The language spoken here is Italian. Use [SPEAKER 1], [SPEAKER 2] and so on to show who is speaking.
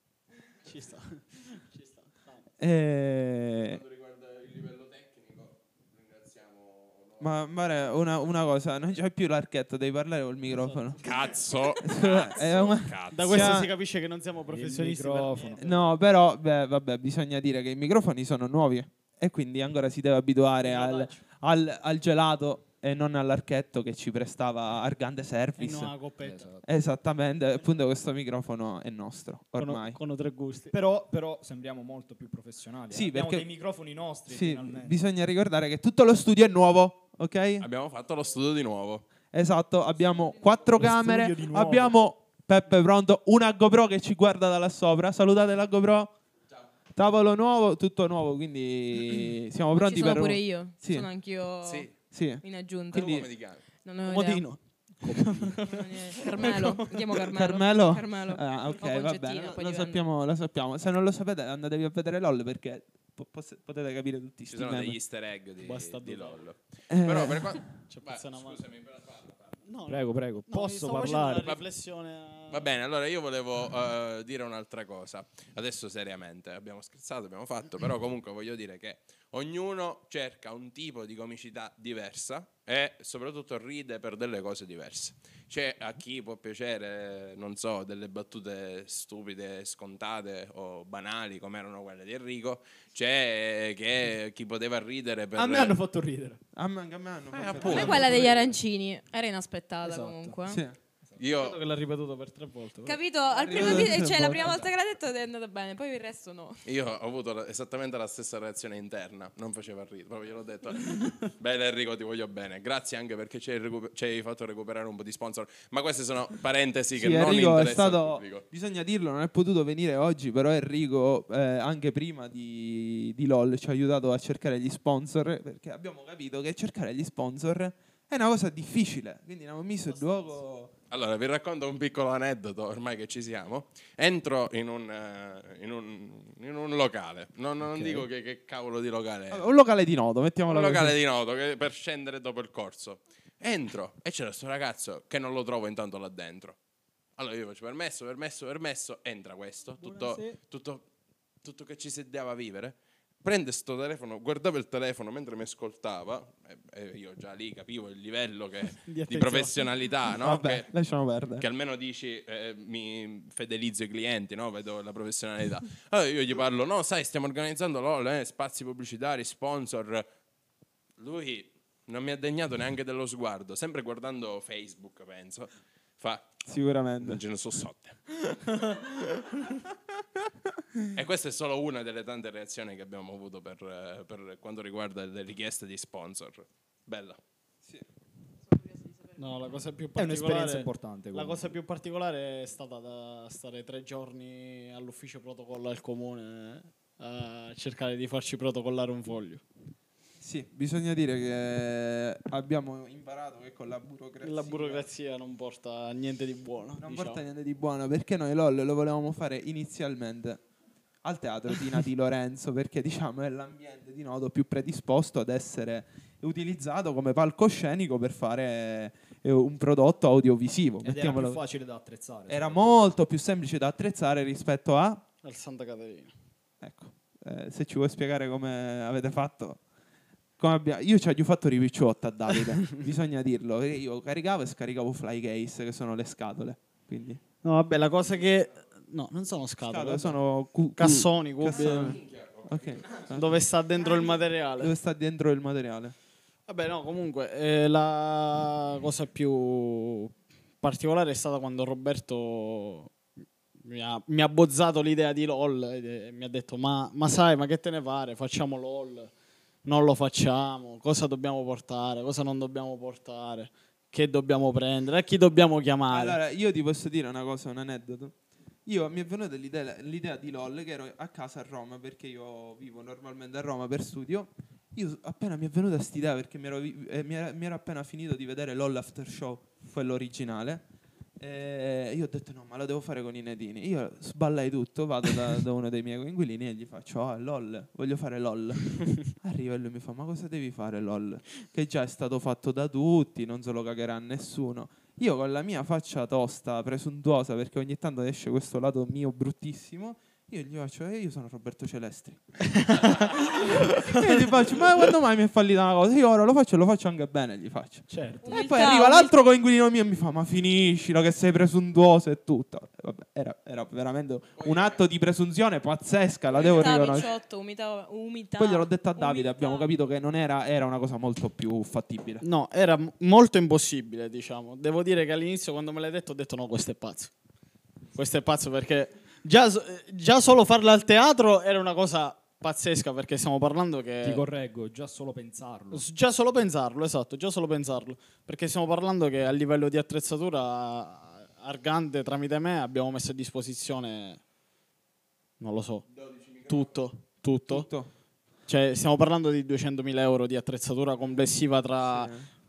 [SPEAKER 1] però. Ci sta. Ci sta. No.
[SPEAKER 2] Eh,
[SPEAKER 3] riguarda il livello tecnico, ringraziamo...
[SPEAKER 2] Ma guarda, una, una cosa, non c'è più l'archetto, devi parlare col microfono.
[SPEAKER 3] Cazzo!
[SPEAKER 2] Eh, ma-
[SPEAKER 3] Cazzo!
[SPEAKER 1] Da questo
[SPEAKER 2] Sia-
[SPEAKER 1] si capisce che non siamo professionisti. per
[SPEAKER 4] microfono.
[SPEAKER 1] niente.
[SPEAKER 2] No, però, beh, vabbè, bisogna dire che i microfoni sono nuovi e quindi ancora si deve abituare al, al- al gelato e non all'archetto che ci prestava Argante
[SPEAKER 1] E ah,
[SPEAKER 2] Service.
[SPEAKER 1] non una coppetta.
[SPEAKER 4] Esatto.
[SPEAKER 2] Esattamente, appunto questo microfono è nostro, ormai.
[SPEAKER 1] Con, con tre gusti.
[SPEAKER 4] Però, però sembriamo molto più professionali.
[SPEAKER 2] Sì,
[SPEAKER 4] Abbiamo
[SPEAKER 2] perché-
[SPEAKER 4] dei microfoni nostri
[SPEAKER 2] Sì,
[SPEAKER 4] finalmente.
[SPEAKER 2] bisogna ricordare che tutto lo studio è nuovo, ok?
[SPEAKER 3] Abbiamo fatto lo studio di nuovo.
[SPEAKER 2] Esatto, abbiamo quattro
[SPEAKER 4] Lo studio
[SPEAKER 2] camere,
[SPEAKER 4] di nuovo.
[SPEAKER 2] abbiamo Peppe pronto, una GoPro che ci guarda da là sopra. Salutate la GoPro. Tavolo nuovo, tutto nuovo, quindi siamo pronti
[SPEAKER 5] Ci sono
[SPEAKER 2] per
[SPEAKER 5] pure
[SPEAKER 2] un-
[SPEAKER 5] io,
[SPEAKER 2] Sì.
[SPEAKER 5] sono anch'io
[SPEAKER 2] Sì.
[SPEAKER 5] in aggiunta.
[SPEAKER 2] Quindi-
[SPEAKER 3] Come ti chiami?
[SPEAKER 5] non ho idea.
[SPEAKER 2] Comodino.
[SPEAKER 5] Non ho idea. Carmelo, mi chiamo Carmelo.
[SPEAKER 2] Ecco. Carmelo?
[SPEAKER 5] Carmelo.
[SPEAKER 2] Ah,
[SPEAKER 5] O
[SPEAKER 2] ok,
[SPEAKER 5] Concettina,
[SPEAKER 2] va bene.
[SPEAKER 5] poi
[SPEAKER 2] Lo,
[SPEAKER 5] dipende.
[SPEAKER 2] sappiamo, lo sappiamo. Se non lo sapete andatevi a vedere LOL perché po- poss- potete capire tutti
[SPEAKER 3] Ci
[SPEAKER 2] sti
[SPEAKER 3] sono
[SPEAKER 2] meme.
[SPEAKER 3] degli easter egg di,
[SPEAKER 1] Bastardo.
[SPEAKER 3] di LOL.
[SPEAKER 2] Eh,
[SPEAKER 3] Però per qua...
[SPEAKER 1] C'è
[SPEAKER 3] Vai,
[SPEAKER 1] pezzo una mano.
[SPEAKER 3] scusami, parla, parla, parla.
[SPEAKER 1] No,
[SPEAKER 4] Prego, prego.
[SPEAKER 1] no,
[SPEAKER 4] Posso
[SPEAKER 1] stavo facendo
[SPEAKER 4] parlare?
[SPEAKER 1] Una riflessione.
[SPEAKER 3] Va bene, allora io volevo eh, dire un'altra cosa. Adesso seriamente, abbiamo scherzato, abbiamo fatto, però comunque voglio dire che ognuno cerca un tipo di comicità diversa e soprattutto ride per delle cose diverse. C'è a chi può piacere, non so, delle battute stupide, scontate o banali come erano quelle di Enrico, c'è che chi poteva ridere per
[SPEAKER 1] A me hanno fatto ridere.
[SPEAKER 2] a me- anche a me hanno fatto-
[SPEAKER 3] Eh, appunto.
[SPEAKER 5] Come quella degli arancini, era inaspettata
[SPEAKER 4] Esatto.
[SPEAKER 5] comunque.
[SPEAKER 2] Sì.
[SPEAKER 1] Credo
[SPEAKER 3] Io
[SPEAKER 1] che l'ha ripetuto per tre volte. però.
[SPEAKER 5] Capito? Al primo
[SPEAKER 2] Arrivato
[SPEAKER 5] di-
[SPEAKER 2] il
[SPEAKER 5] cioè, la prima
[SPEAKER 2] tempo.
[SPEAKER 5] volta che l'ha detto è andata bene, poi il resto no.
[SPEAKER 2] Eh,
[SPEAKER 3] Io ho avuto la- esattamente la stessa reazione interna, non faceva ridere, proprio gliel'ho detto. Bene Enrico, ti voglio bene. Grazie anche perché ci hai, recu- ci hai fatto recuperare un po' di sponsor. Ma queste sono parentesi che
[SPEAKER 2] Sì,
[SPEAKER 3] non
[SPEAKER 2] Enrico è
[SPEAKER 3] interessano al
[SPEAKER 2] stato,
[SPEAKER 3] pubblico.
[SPEAKER 2] bisogna dirlo, non è potuto venire oggi, però Enrico eh, anche prima di, di LOL ci ha aiutato a cercare gli sponsor, perché abbiamo capito che cercare gli sponsor è una cosa difficile, quindi abbiamo messo il luogo
[SPEAKER 3] Allora, vi racconto un piccolo aneddoto, ormai che ci siamo. Entro in un, eh, in un- in un locale, non, non dico che, che cavolo di locale è.
[SPEAKER 2] Allora, Un locale di nodo, mettiamolo
[SPEAKER 3] Eh. un
[SPEAKER 2] così.
[SPEAKER 3] locale di noto che- per scendere dopo il corso. Entro e c'era sto ragazzo che non lo trovo intanto là dentro. Allora io faccio permesso, permesso, permesso. Entra questo, tutto,
[SPEAKER 1] Buonasera.
[SPEAKER 3] tutto, tutto che ci sedeva a vivere. Prende sto telefono, guardava il telefono mentre mi ascoltava. E, e io già lì capivo il livello che- di,
[SPEAKER 1] attenzione.
[SPEAKER 3] professionalità, no?
[SPEAKER 2] Vabbè,
[SPEAKER 3] Che-
[SPEAKER 2] lasciamo perdere.
[SPEAKER 3] che almeno dici eh, mi fidelizzo i clienti, no? vedo la professionalità. Allora io gli parlo, no, sai, stiamo organizzando LOL, eh, spazi pubblicitari, sponsor. Lui non mi ha degnato neanche dello sguardo, sempre guardando Facebook, penso. Fa,
[SPEAKER 2] Sicuramente.
[SPEAKER 3] non ce ne so sotte. e questa è solo una delle tante reazioni che abbiamo avuto per, eh, per quanto riguarda le richieste di sponsor. Bella.
[SPEAKER 1] No, la cosa più
[SPEAKER 4] È
[SPEAKER 1] particolare
[SPEAKER 4] un'esperienza importante,
[SPEAKER 1] La
[SPEAKER 4] comunque.
[SPEAKER 1] cosa più particolare è stata da stare tre giorni all'ufficio protocollo al comune
[SPEAKER 2] Eh,
[SPEAKER 1] a cercare di farci protocollare un foglio.
[SPEAKER 2] Sì, bisogna dire che abbiamo imparato che con la burocrazia...
[SPEAKER 1] La burocrazia non porta a niente di buono.
[SPEAKER 2] Non
[SPEAKER 1] diciamo.
[SPEAKER 2] porta niente di buono perché noi LOL lo volevamo fare inizialmente al teatro Tina di Lorenzo perché diciamo è l'ambiente di nodo più predisposto ad essere utilizzato come palcoscenico per fare eh, un prodotto audiovisivo.
[SPEAKER 4] Ed era
[SPEAKER 2] mettiamolo-
[SPEAKER 4] più facile da attrezzare.
[SPEAKER 2] Era molto più semplice da attrezzare rispetto a...
[SPEAKER 1] Al Santa Caterina.
[SPEAKER 2] Ecco, eh, se ci vuoi spiegare come avete fatto... come abbia- Io ci ho fatto ripicciotto a Davide, bisogna dirlo. perché Io caricavo e scaricavo Flycase, che sono le scatole. Quindi...
[SPEAKER 1] No, vabbè, la cosa che... No, non sono scatole.
[SPEAKER 2] Scatole, sono cu- cu-
[SPEAKER 1] Cassoni, cubi,
[SPEAKER 2] cassoni. Ok.
[SPEAKER 1] dove sta dentro
[SPEAKER 2] Ah,
[SPEAKER 1] il materiale.
[SPEAKER 2] Dove sta dentro il materiale?
[SPEAKER 1] Vabbè, no, comunque eh, la cosa più particolare è stata quando Roberto mi ha, mi ha bozzato l'idea di LOL ed, eh, mi ha detto: ma, ma sai, ma che te ne pare? Facciamo LOL, non lo facciamo, cosa dobbiamo portare, cosa non dobbiamo portare, che dobbiamo prendere, a chi dobbiamo chiamare.
[SPEAKER 2] Allora, io ti posso dire una cosa, un aneddoto. Io mi è venuta l'idea, l'idea di LOL che ero a casa a Roma perché io vivo normalmente a Roma per studio. Io appena mi è venuta quest'idea perché mi ero, vi- eh, mi era- mi ero appena finito di vedere LOL After Show, quello originale. E io ho detto no, ma lo devo fare con i netini. Io sballai tutto, vado da, da uno dei miei coinquilini e gli faccio, oh, LOL, voglio fare LOL. Arriva e lui mi fa, ma cosa devi fare LOL? Che già è stato fatto da tutti, non se lo cagherà nessuno. Io con la mia faccia tosta, presuntuosa, perché ogni tanto esce questo lato mio bruttissimo, io gli faccio, e io sono Roberto Celestri. e gli faccio, ma quando mai mi è fallita una cosa? Io ora lo faccio e lo faccio anche bene, gli faccio.
[SPEAKER 1] certo.
[SPEAKER 2] E poi
[SPEAKER 5] Umiltà,
[SPEAKER 2] arriva l'altro coinquilino mio e mi fa, ma finiscilo che sei presuntuoso e tutto. Eh, Vabbè, era, era veramente un atto di presunzione pazzesca, la Ah, devo
[SPEAKER 5] Umiltà,
[SPEAKER 2] riconoscere.
[SPEAKER 5] picciotto, umiltà, umiltà.
[SPEAKER 2] Poi gliel'ho detto a Davide,
[SPEAKER 5] umiltà.
[SPEAKER 2] abbiamo capito che non era, era una cosa molto più fattibile.
[SPEAKER 1] No, era m- molto impossibile, diciamo. Devo dire che all'inizio, quando me l'hai detto, ho detto no, questo è pazzo. Questo è pazzo perché già, so- già solo farla al teatro era una cosa pazzesca perché stiamo parlando
[SPEAKER 4] Ti
[SPEAKER 1] che...
[SPEAKER 4] correggo, già solo pensarlo.
[SPEAKER 1] S- Già solo pensarlo, esatto, già solo pensarlo. Perché stiamo parlando che a livello di attrezzatura Argante tramite me abbiamo messo a disposizione... Non lo so. Tutto, tutto.
[SPEAKER 2] Tutto.
[SPEAKER 1] Cioè, stiamo parlando di 200.000 euro di attrezzatura complessiva tra
[SPEAKER 2] Sì.